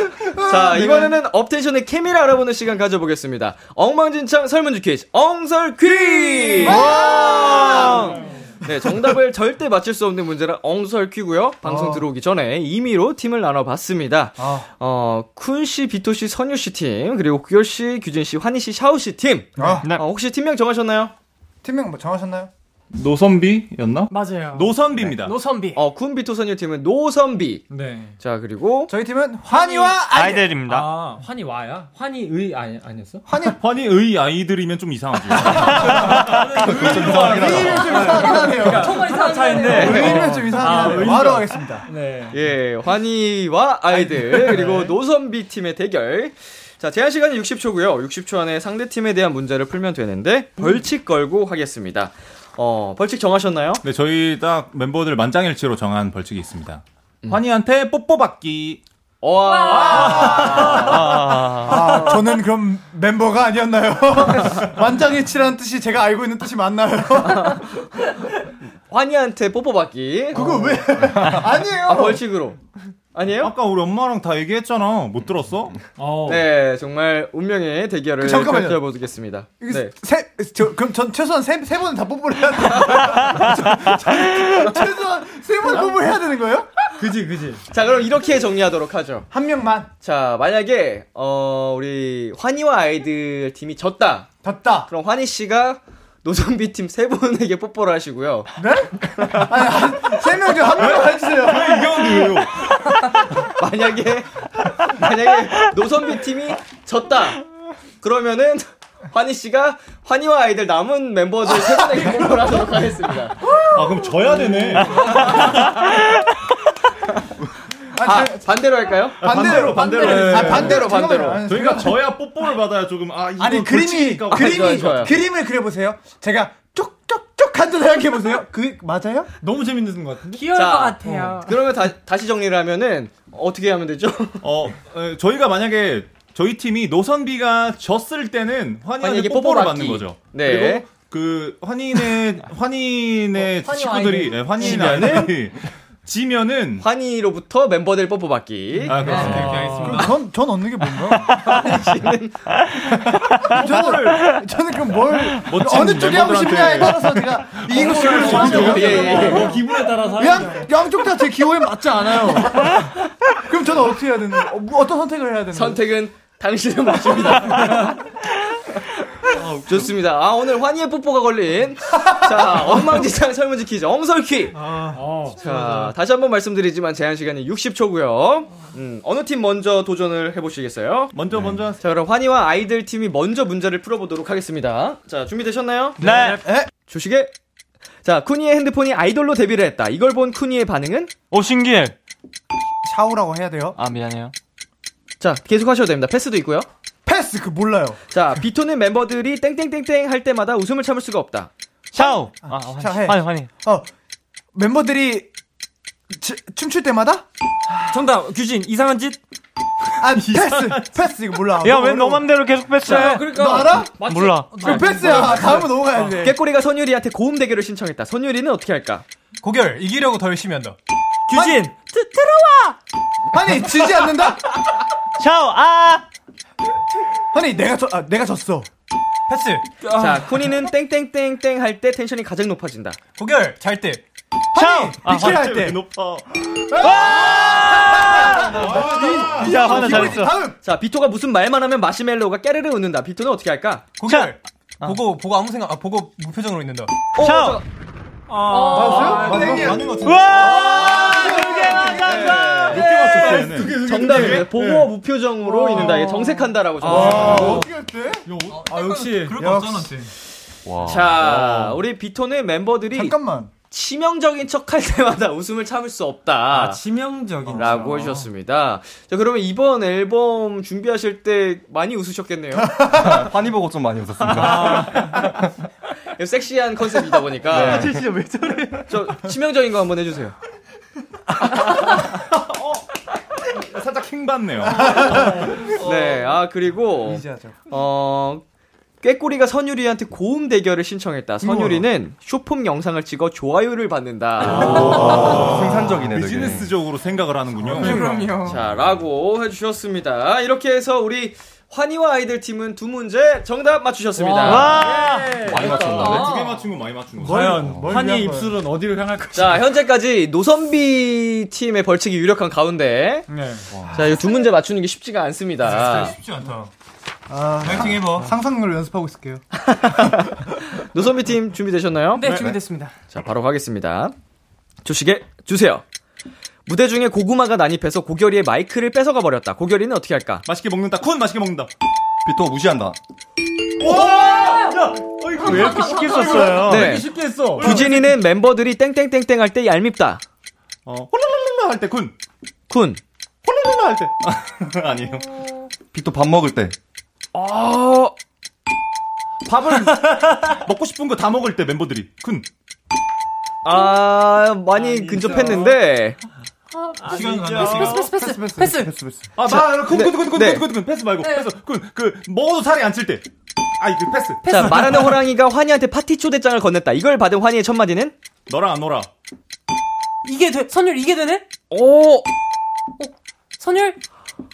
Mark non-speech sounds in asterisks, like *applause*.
자 이번에는 업텐션의 케미를 알아보는 시간 가져보겠습니다. 엉망진창 설문지 퀴즈 엉설 퀴즈. 엉! 네, 정답을 절대 맞힐 수 없는 문제라 엉설 퀴고요. 방송 아. 들어오기 전에 임의로 팀을 나눠봤습니다. 아, 어, 쿤 씨, 비토 씨, 선유 씨 팀 그리고 규열 씨, 규진 씨, 환희 씨, 샤오 씨 팀. 아. 어, 혹시 팀명 정하셨나요? 네. 팀명 뭐 정하셨나요? 노선비였나? 맞아요. 네, 노선비입니다. 노선비. 어, 쿤비토 선유 팀은 노선비. 네. 자, 그리고 저희 팀은 환희와 아이들입니다. 아, 환희 와야? 환희의 아니, 아니었어? 환희 환희의 아이들이면 좀 이상하죠. 의미는 좀 이상하긴 하네요. 정말 이상한 차인데. 네. 의미는 좀 아, 이상하긴 하네요. 의미가. 바로 하겠습니다. 네. 예, 환희와 아이들 그리고 네. 노선비 팀의 대결. 자, 제한 시간은 60초고요. 60초 안에 상대 팀에 대한 문제를 풀면 되는데 벌칙 걸고 하겠습니다. 어, 벌칙 정하셨나요? 네, 저희 딱 멤버들 만장일치로 정한 벌칙이 있습니다. 음. 환희한테 뽀뽀 받기. 어, 아, 저는 그럼 멤버가 *laughs* 아니었나요? 만장일치라는 뜻이 제가 알고 있는 뜻이 맞나요? 환희한테 뽀뽀 받기. 그거 왜? 네. 아니에요. 아, 벌칙으로. 아니에요? 아까 우리 엄마랑 다 얘기했잖아. 못 들었어? 네, 정말 운명의 대결을 그, 잠깐만요. 펼쳐보겠습니다. 이게 네. 세, 저, 그럼 전 최소한 세, 세 번은 다 뽀뽀를 해야 *laughs* 돼. 최소한 세 번은 뽀뽀를 해야 되는 거예요? 그지, 그지. 자, 그럼 이렇게 정리하도록 하죠. 한 명만. 자, 만약에, 어, 우리 환희와 아이들 팀이 졌다. 졌다. 그럼 환희 씨가 노선비 팀 세 분에게 뽀뽀를 하시고요. 세 명 중 한 명만 해주세요. 왜 이겼는데 왜요? 만약에, *laughs* 만약에 노선비 팀이 졌다. 그러면은, 환희 씨가 환희와 아이들 남은 멤버들 세 분에게 뽀뽀를 하도록 하겠습니다. 아, 그럼 져야 되네. 아, 반대로 할까요? 반대로, 반대로. 아, 반대로, 반대로. 저희가 저야 뽀뽀를 받아야 조금, 아, 이거 아니 그림이 벌칙이니까 그림이 좋아요, 좋아요. 그림을 그려보세요. 제가 쪽쪽쪽 한자 생각해 보세요. 그 맞아요? 너무 재밌는 것 같은데. 귀여울 자, 어. 것 같아요. 그러면 다, 시 정리를 하면은 어떻게 하면 *laughs* 되죠? 어, 에, 저희가 만약에 저희 팀이 노선비가 졌을 때는 환희에게 환희에게 뽀뽀를 뽀뽀 받기. 받는 거죠. 네. 그리고 그 환희네 *laughs* 환희네 환희 친구들이 아이들. 네, 환희네 지면은? 아이들이 지면은 환희로부터 멤버들 뽀뽀 받기. 아, 그렇습니다. 이렇게 그럼 전, 전 얻는 게 뭔가? 저는, 저는 그럼 뭘, 멋진 어느 쪽이 하고 멤버들한테 싶냐에 따라서 제가 이거 수를 예, 정하죠. 기분에 따라서 양, 양쪽 다 제 기호에 맞지 않아요. 그럼 저는 어떻게 해야 되는, 어, 뭐, 어떤 선택을 해야 되는 음. 선택은 당신의 몫입니다. 좋습니다. *laughs* 아 오늘 환희의 뽀뽀가 걸린 자 엉망진창 설문지 퀴즈 엉설퀴. 어, 자 다시 한번 말씀드리지만 제한 시간이 60초고요. 음, 어느 팀 먼저 도전을 해보시겠어요? 먼저 먼저 자 그럼 환희와 아이들 팀이 먼저 문제를 풀어보도록 하겠습니다. 자 준비되셨나요? 네. 주식에 자 쿠니의 핸드폰이 아이돌로 데뷔를 했다. 이걸 본 쿠니의 반응은? 오 신기해. 샤오라고 해야 돼요? 아 미안해요. 자 계속 하셔도 됩니다. 패스도 있고요. 패스, 그 몰라요. 자 비토는 멤버들이 땡땡땡땡 할 때마다 웃음을 참을 수가 없다. 샤오. 아, 자, 해. 환희 환희. 어, 멤버들이 치- 춤출 때마다? 정답, 규진, 이상한 짓? 아, 패스, 패스, 이거 몰라. 야, 너무 왜 너 어려워. 맘대로 계속 패스해? 그러니까 너 알아? 몰라. 이거 패스야. 다음은 넘어가야 돼. 깨꼬리가 선율이한테 고음 대결을 신청했다. 선율이는 어떻게 할까? 고결 이기려고 더 열심히 한다. 규진! 아니 지지 않는다? 샤오. 아. 아니 내가 저, 아, 내가 졌어. 패스. 자 쿠니는 땡땡땡땡 할 때 텐션이 가장 높아진다. 고결 잘 때. 아니 비킬 아, 할 때. 높아. 이- 이- 야, 하나 잘했어. 다음 자 비토가 무슨 말만 하면 마시멜로가 깨르르 웃는다. 비토는 어떻게 할까? 고결. 보고 보고 아무 생각 아 보고 무표정으로 있는다. 어, 샤오. 잠깐- 아, 맞는 것 같은데. 와! 두개 맞았어. 정답이네. 아. 보고 아, 무표정으로 있는다. 이게 정색한다라고 정답. 어떻게 할 때? 아 역시. 그럴 거 없잖아. 와. 자, 우리 비톤의 멤버들이 잠깐만. 치명적인 척 할 때마다 *laughs* 웃음을 참을 수 없다. 치명적인 라고 하셨습니다. 자, 그러면 이번 앨범 준비하실 때 많이 *laughs* 웃으셨겠네요. 환희 보고 좀 많이 웃었습니다. 섹시한 컨셉이다 보니까. 네. 아, 진짜 왜 저래? 저 치명적인 거 한번 해주세요. 살짝 킹받네요. 네, 아 그리고 어 꾀꼬리가 선유리한테 고음 대결을 신청했다. 선유리는 쇼폼 영상을 찍어 좋아요를 받는다. 생산적이네. 비즈니스적으로 생각을 하는군요. 그럼요. 자라고 해주셨습니다. 이렇게 해서 우리 환희와 아이들 팀은 두 문제 정답 맞추셨습니다. 와. 예. 많이 맞췄는데? 아. 두개 맞춘 거 많이 맞춘 거. 과연 환희의 입술은 어디를 향할 *laughs* 자 현재까지 노선비 팀의 벌칙이 유력한 가운데 음. 네. 자이 두 문제 맞추는 게 쉽지가 않습니다. 쉽지 않다. 아, 네, 파이팅 해봐. 상상력을 연습하고 있을게요. 노선비 팀 준비되셨나요? 네, 준비됐습니다. 자, 바로 가겠습니다. 조식에 주세요. 무대 중에 고구마가 난입해서 고결이의 마이크를 뺏어가 버렸다. 고결이는 어떻게 할까? 맛있게 먹는다. 쿤 맛있게 먹는다. 비토 무시한다. 야, 어이구, 왜 이렇게 쉽게 썼어요? 네. 왜 이렇게 쉽게 했어? 규진이는 멤버들이 땡땡땡땡 할 때 얄밉다. 어, 홀랄랄라 할 때 군. 쿤. 홀랄랄라 할 때. *laughs* 아니에요. 비토 밥 먹을 때. 아. 밥을 먹고 싶은 거 다 먹을 때 멤버들이 군. 아, 많이 근접했는데. 아, 시간 패스, 패스, 패스, 패스, 패스, 패스, 패스. 아, 자, 마, 군, 네, 군, 군, 군, 네. 군, 군, 군, 패스 말고, 네. 패스, 군, 그, 먹어도 살이 안 찔 때. 아이, 그, 패스. 자, 말하는 호랑이가 환희한테 파티 초대장을 건넸다. 이걸 받은 환희의 첫마디는? 너랑 안 놀아. 이게 돼 선율 이게 되네? 오. 선율